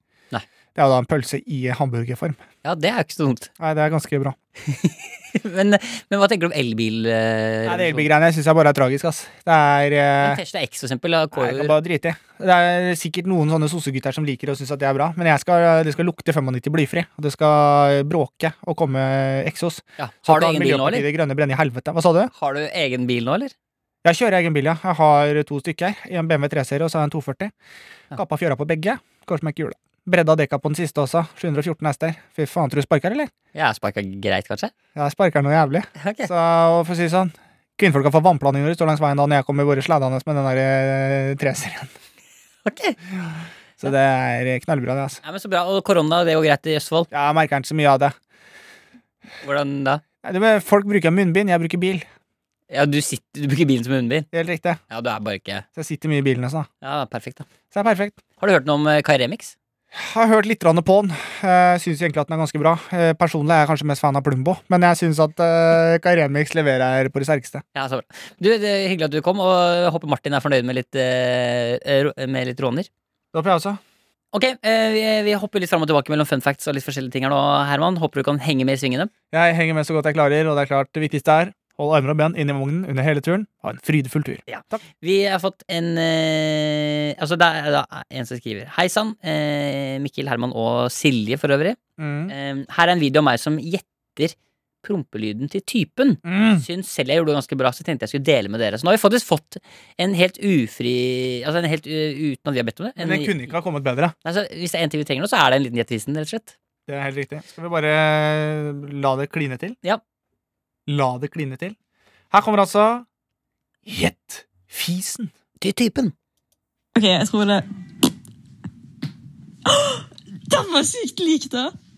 Nei. Det er jo da en pølse i hamburgerform. Ja, det er jo ikke så dumt. Nei, det er ganske bra. Men, men hva tenker du om elbil? eh, Nei, det elbilgreiene syns jeg bare er tragisk, ass. Det er eh, Men Tesla X, for eksempel. da, Nei, jeg Går kan jo bare drite i. Det er sikkert noen sånne sossegutter som liker og syns at det er bra, men jeg skal, det skal lukte 95 blyfri, og det skal bråke og komme eksos. ja. Så Har du kan egen bil nå, Miljøpartiet eller? De Grønne brenne i helvete. Hva sa du? Har du egen bil nå, eller? Jeg kjører egen bil, ja. Jeg har to stykker. En BMW 3-serie og så en 240. Kappa fjøra på begge. Kanskje meg ikke hjulet. Bredda dekka på den siste også. 714 hester. Fy faen, tror du sparker, eller? Jeg sparka greit, kanskje? Jeg sparker noe jævlig. Ok. Så og for å si det sånn Kvinnfolka får vannplaning når de står langs veien da når jeg kommer bare slædende med den der eh, 3-serien. Ok. Så det er knallbra, det, altså. Nei, men Så bra. Og korona, det går greit i Østfold? Ja, Jeg merker ikke så mye av det. Hvordan da? Nei, det med, folk bruker munnbind, jeg bruker bil. Ja, du, sitter, du bruker bilen som munnbind? Det er Helt riktig. Ja, du er bare ikke Så jeg sitter mye i bilen også, da. Ja, perfekt, da. Så det er perfekt. Har du hørt noe om eh, Kai Remix? Jeg har hørt litt grann på den. Eh, Jeg syns egentlig at den er ganske bra. Eh, Personlig er jeg kanskje mest fan av Plumbo, men jeg syns at uh, Remix leverer på det sterkeste. Ja, så bra. Du, det er Hyggelig at du kom, og jeg håper Martin er fornøyd med litt, eh, eh, ro- med litt råner. Det håper jeg også. Ok, eh, vi, vi hopper litt fram og tilbake mellom fun facts og litt forskjellige ting her nå, Herman. Håper du kan henge med i svingene. Jeg henger med så godt jeg klarer, og det er klart det viktigste er hold armer og ben inn i vognen under hele turen. Ha en frydefull tur. Vi har fått en eh, Altså, det er det er en som skriver. Hei sann, eh, Mikkel, Herman og Silje for øvrig. Mm. Eh, her er en video av meg som gjetter prompelyden til typen. Mm. Syns selv jeg gjorde det ganske bra, så tenkte jeg skulle dele med dere. Så nå har vi faktisk fått en helt ufri Altså en helt u- uten at vi har bedt om det. En, Men den kunne ikke ha kommet bedre. Nei, så hvis det er en ting vi trenger nå, så er det en liten gjettvisen, rett og slett. Det er helt riktig. Skal vi bare eh, la det kline til? Ja. La det kline til. Her kommer altså Gjett fisen. Til typen. Ok, jeg tror det Den var sykt lik, da!